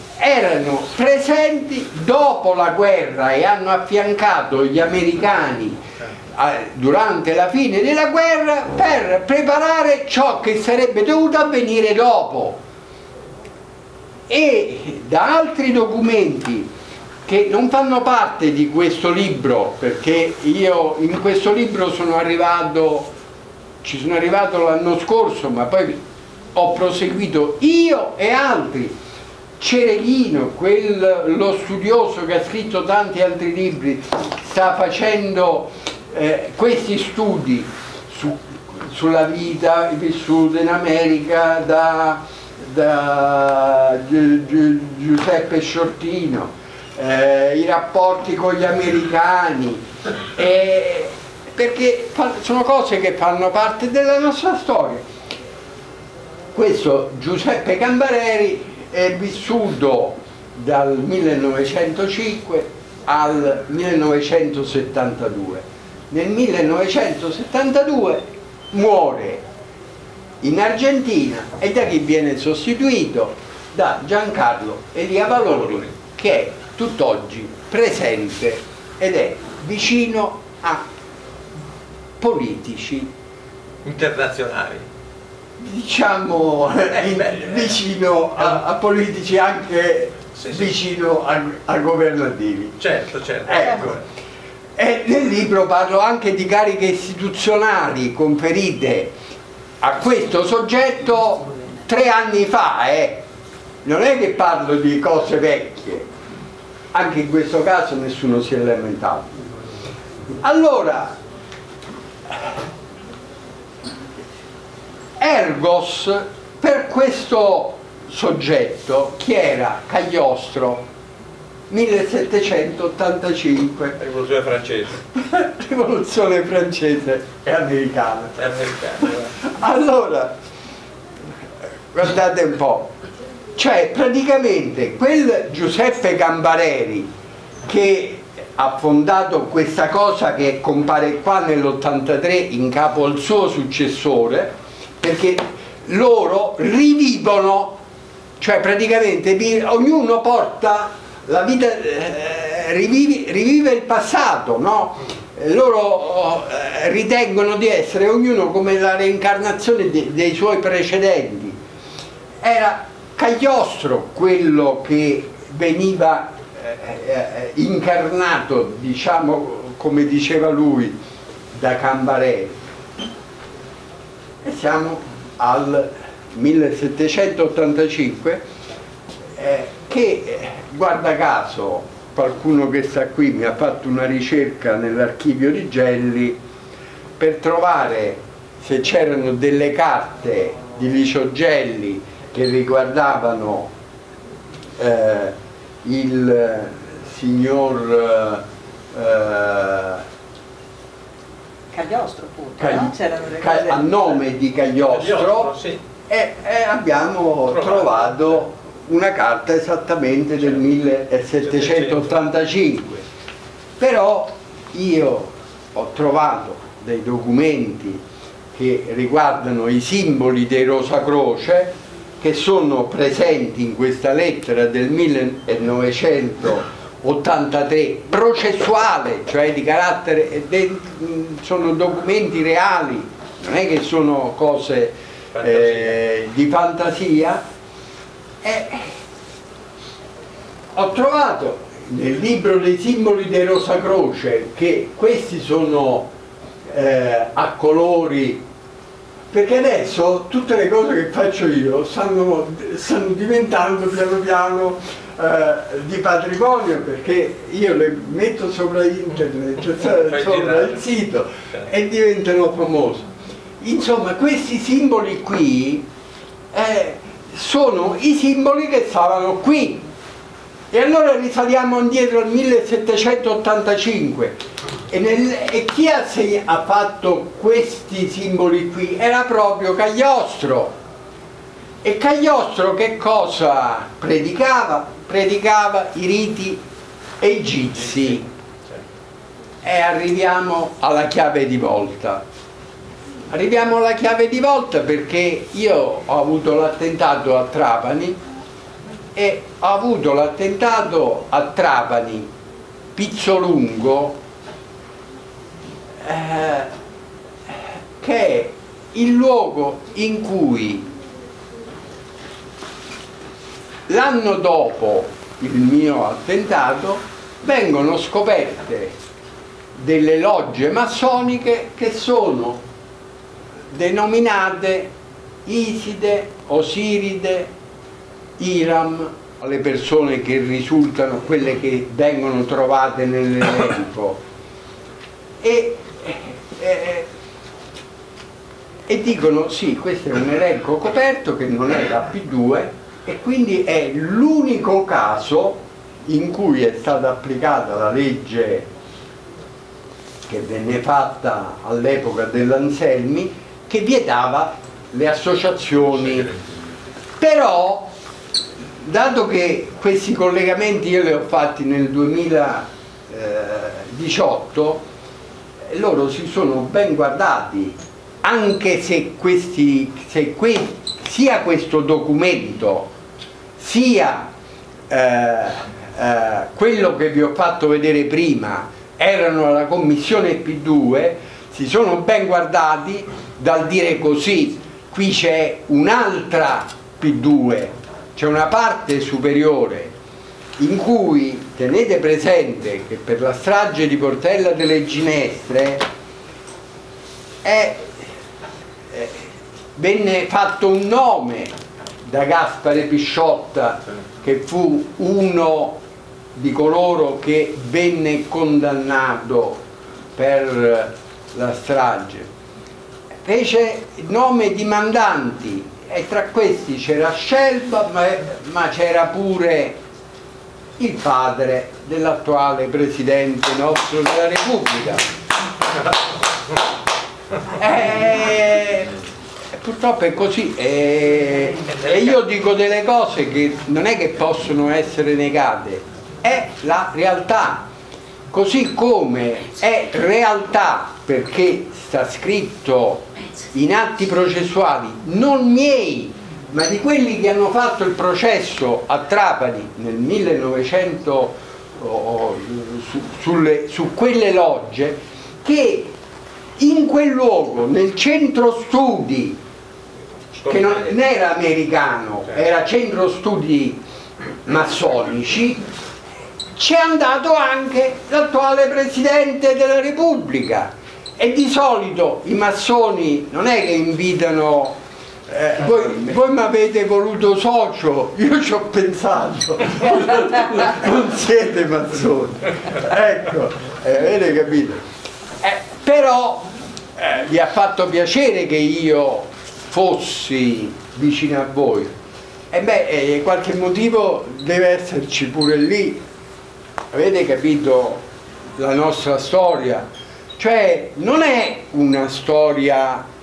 erano presenti dopo la guerra e hanno affiancato gli americani eh, durante la fine della guerra per preparare ciò che sarebbe dovuto avvenire dopo. E da altri documenti che non fanno parte di questo libro, perché io in questo libro sono arrivato, ci sono arrivato l'anno scorso, ma poi ho proseguito io e altri. Cereghino, quel, lo studioso che ha scritto tanti altri libri, sta facendo eh, questi studi su, sulla vita vissuta in America da, da Gi- Gi- Giuseppe Sciortino eh, i rapporti con gli americani, eh, perché sono cose che fanno parte della nostra storia. Questo Giuseppe Cambareri è vissuto dal 1905 al 1972. Nel 1972 muore in Argentina e da chi viene sostituito? Da Giancarlo Elia Valori che è tutt'oggi presente ed è vicino a politici. Internazionali. Diciamo in, vicino a, a, politici anche sì, sì. vicino a, a, governativi. Certo certo. Ecco. E nel libro parlo anche di cariche istituzionali conferite a questo soggetto tre anni fa eh. non è che parlo di cose vecchie anche in questo caso nessuno si è lamentato. Allora, Ergos per questo soggetto, chi era Cagliostro, 1785. Rivoluzione francese. Rivoluzione francese e americana. E americana. allora, guardate un po', cioè praticamente quel Giuseppe Gambareri che ha fondato questa cosa che compare qua nell'83 in capo al suo successore perché loro rivivono cioè praticamente ognuno porta la vita eh, rivive, rivive, il passato no? loro eh, ritengono di essere ognuno come la reincarnazione de, dei suoi precedenti era Cagliostro quello che veniva eh, eh, incarnato, diciamo come diceva lui, da Cambarelli. E siamo al 1785 eh, che guarda caso qualcuno che sta qui mi ha fatto una ricerca nell'archivio di Gelli per trovare se c'erano delle carte di Licio Gelli che riguardavano eh, il signor eh, Cagliostro appunto, Cagli no? Ca a nome di Cagliostro, Cagliostro sì. e, e, abbiamo trovato. trovato una carta esattamente del 1785 però io ho trovato dei documenti che riguardano i simboli dei Rosa Croce che sono presenti in questa lettera del 1983 processuale, cioè di carattere, sono documenti reali, non è che sono cose eh, di fantasia. E ho trovato nel libro dei simboli di Rosa Croce che questi sono eh, a colori perché adesso tutte le cose che faccio io stanno, stanno diventando piano piano eh, di patrimonio perché io le metto sopra internet, sopra il sito e diventano famose. Insomma questi simboli qui eh, sono i simboli che stavano qui. E allora risaliamo indietro al 1785 e, nel, e chi ha, ha, fatto questi simboli qui? Era proprio Cagliostro. E Cagliostro che cosa predicava? Predicava i riti egizi. E arriviamo alla chiave di volta. Arriviamo alla chiave di volta perché io ho avuto l'attentato a Trapani e ha avuto l'attentato a Trapani Pizzolungo eh, che è il luogo in cui l'anno dopo il mio attentato vengono scoperte delle logge massoniche che sono denominate Iside, Osiride, Iram, alle persone che risultano, quelle che vengono trovate nell'elenco. E, e, e dicono sì, questo è un elenco coperto che non è la P2 e quindi è l'unico caso in cui è stata applicata la legge che venne fatta all'epoca dell'Anselmi che vietava le associazioni. Però dato che questi collegamenti io li ho fatti nel 2018 loro si sono ben guardati anche se, questi, se que, sia questo documento sia eh, eh, quello che vi ho fatto vedere prima erano alla commissione P2 si sono ben guardati dal dire così qui c'è un'altra P2 c'è una parte superiore in cui tenete presente che per la strage di Portella delle Ginestre è eh, venne fatto un nome da Gaspare Pisciotta che fu uno di coloro che venne condannato per la strage. Fece il nome di mandanti e tra questi c'era Scelba ma, ma c'era pure il padre dell'attuale presidente nostro della Repubblica. E, purtroppo è così e, e io dico delle cose che non è che possono essere negate è la realtà. Così come è realtà perché sta scritto in atti processuali non miei ma di quelli che hanno fatto il processo a Trapani nel 1900 oh, su, sulle, su quelle logge che in quel luogo, nel centro studi, che non era americano, era centro studi massonici, c'è andato anche l'attuale Presidente della Repubblica. E di solito i massoni non è che invitano eh, voi, voi mi avete voluto socio, io ci ho pensato, non siete massoni, ecco, eh, avete capito? Eh, però eh, vi ha fatto piacere che io fossi vicino a voi. E beh, eh, qualche motivo deve esserci pure lì. Avete capito la nostra storia? Cioè non è una storia